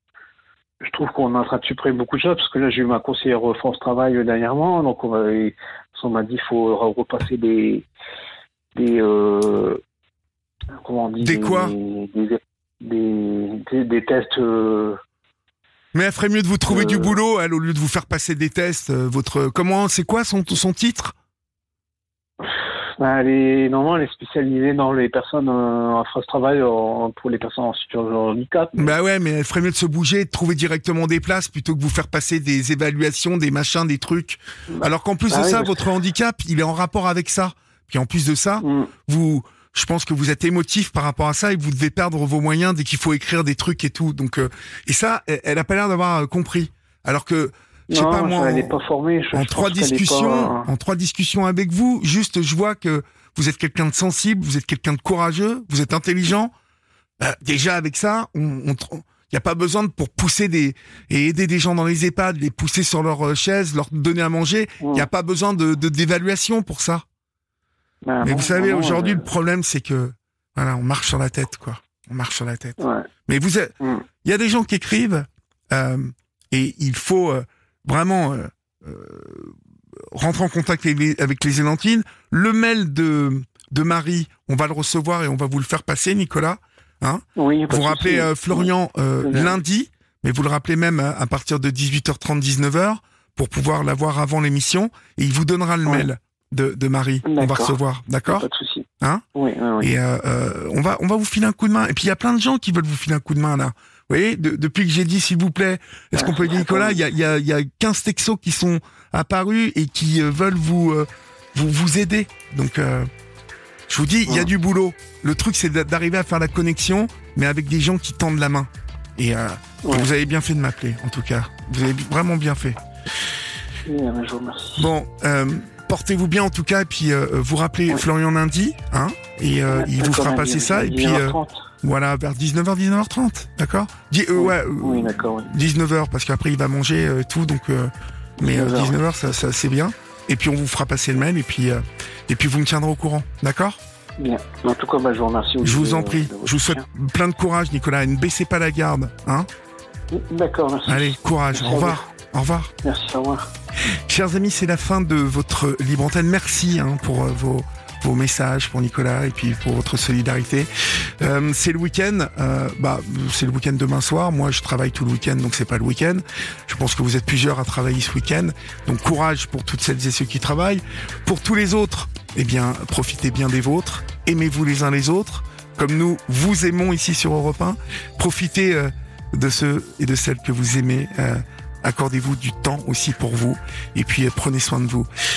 Je trouve qu'on est en train de supprimer beaucoup de choses parce que là j'ai eu ma conseillère France Travail euh, dernièrement donc on va- on m'a dit qu'il faut re- repasser des des euh, comment on dit Des quoi des, des, tests euh, Mais elle ferait mieux de vous trouver Euh. du boulot, elle, au lieu de vous faire passer des tests. euh, votre comment, c'est quoi son son titre? Elle est normalement elle est spécialisée dans les personnes euh, en France Travail pour les personnes en situation de handicap Bah ouais, mais elle ferait mieux de se bouger, de trouver directement des places plutôt que vous faire passer des évaluations, des machins, des trucs. Alors qu'en plus Bah de oui, ça, votre handicap, il est en rapport avec ça. Puis en plus de ça, Mm. vous, je pense que vous êtes émotif par rapport à ça et que vous devez perdre vos moyens dès qu'il faut écrire des trucs et tout. Donc euh, et ça, elle, elle a pas l'air d'avoir euh, compris. Alors que je sais pas moi. en- n'est pas formée je- en je trois discussions, pas- en trois discussions avec vous, juste je vois que vous êtes quelqu'un de sensible, vous êtes quelqu'un de courageux, vous êtes intelligent. Euh, déjà avec ça, on, on, il n'y a pas besoin de pour pousser des et aider des gens dans les EHPAD, les pousser sur leur euh, chaise, leur donner à manger. Il Mm. n'y a pas besoin de d'évaluation pour ça. Ben, Mais vous savez, aujourd'hui, euh, le problème, c'est que voilà, on marche sur la tête, quoi. On marche sur la tête. ouais. Mais vous, êtes- Mm. il y a des gens qui écrivent euh, et il faut euh, vraiment euh, euh, rentrer en contact avec les, avec les Élantines. Le mail de de Marie, on va le recevoir et on va vous le faire passer, Nicolas. Hein Oui, vous rappelez euh, Florian euh, Oui. lundi, mais vous le rappelez même à, partir de 18h30, 19h pour pouvoir l'avoir avant l'émission et il vous donnera le mail de, de Marie. On va recevoir, d'accord? Pas de souci. Hein? Oui, oui, oui. et euh, euh, on va on va vous filer un coup de main. Et puis il y a plein de gens qui veulent vous filer un coup de main là. Vous voyez, de- depuis que j'ai dit s'il vous plaît, est-ce qu'on peut aider c'est Nicolas Il y a, y, a, il y a 15 textos qui sont apparus et qui euh, veulent vous, euh, vous vous aider. Donc euh, je vous dis, il y a Ouais. du boulot. Le truc c'est d'a- d'arriver à faire la connexion, mais avec des gens qui tendent la main. Et, euh, Ouais. vous avez bien fait de m'appeler, en tout cas. Vous avez vraiment bien fait. Oui, mais je vous remercie. Bon, euh, portez-vous bien en tout cas, et puis euh, vous rappelez Florian lundi, hein, et euh, il vous fera passer ça, et puis euh, voilà, vers 19h, 19h30, d'accord? Di- euh, ouais, Oui, d'accord, oui. 19h, parce qu'après il va manger tout, donc euh, mais euh, 19h. 19h, ça, ça c'est bien. Et puis on vous fera passer le mail, et puis et puis vous me tiendrez au courant, d'accord? Bien. En tout cas, bah, je vous remercie. Je vous en prie, je vous souhaite plein de courage, Nicolas, et ne baissez pas la garde, hein D'accord, merci. Allez, courage, Merci au revoir, au revoir. Merci, au revoir. Chers amis, c'est la fin de votre libre antenne. Merci hein, pour euh, vos vos messages pour Nicolas et puis pour votre solidarité. Euh, c'est le week-end, euh, bah c'est le week-end demain soir. Moi, je travaille tout le week-end, donc c'est pas le week-end. Je pense que vous êtes plusieurs à travailler ce week-end, donc courage pour toutes celles et ceux qui travaillent. Pour tous les autres, eh bien, profitez bien des vôtres, aimez-vous les uns les autres, comme nous vous aimons ici sur Europe 1. Profitez euh, de ceux et de celles que vous aimez. Accordez-vous du temps aussi pour vous et puis euh, prenez soin de vous.